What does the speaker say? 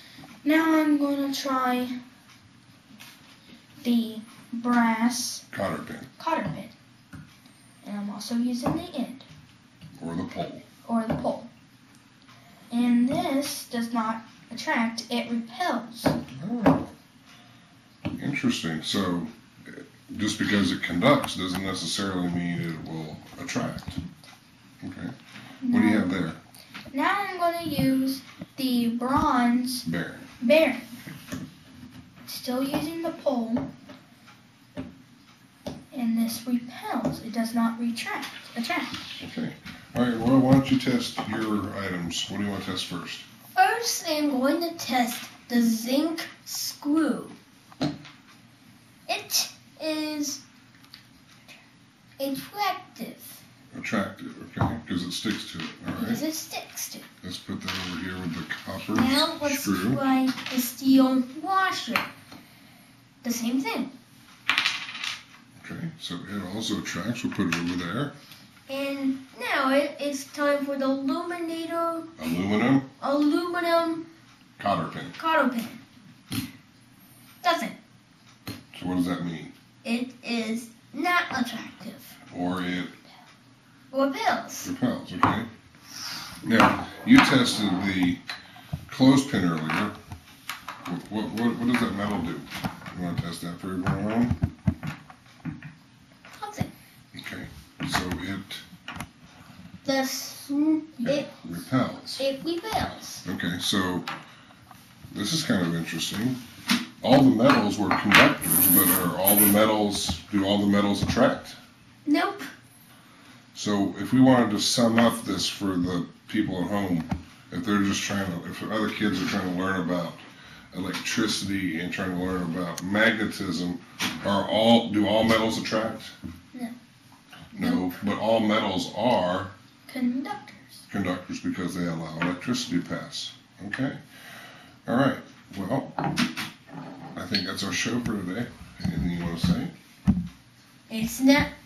Now I'm going to try the brass Cotter pin cotter pin. And I'm also using the end or the pole. or the pole. And this does not attract, it repels. Oh, interesting. So just because it conducts doesn't necessarily mean it will attract. Okay. What do you have there? Now I'm going to use the bronze Bearing. Bearing. Still using the pole. And this repels. It does not retract. Attract. Okay. All right. Well, why don't you test your items? What do you want to test first? First, I'm going to test the zinc screw. It is attractive Attractive. Okay. Because it sticks to it. all right? because it sticks to. it. Let's put that over here with the copper Now let's screw. try the steel washer. The same thing. Okay. So it also attracts. We'll put it over there. And now it is time for the illuminator Aluminum aluminum cotter pin. cotter pin. Doesn't. So what does that mean? It is not attractive. Or it Or repels, okay? Now, you tested the clothespin earlier. What, what, what, what does that metal do? You want to test that for everyone home? Nothing. Okay. So it The it repels. it repels. Okay, so this is kind of interesting. All the metals were conductors, but are all the metals, do all the metals attract? Nope. So if we wanted to sum up this for the people at home, if they're just trying to, if other kids are trying to learn about electricity and trying to learn about magnetism, are all, do all metals attract? No. No, but all metals are Conductors. conductors because they allow electricity to pass. Okay? All right. Well, I think that's our show for today. Anything you want to say? It's not.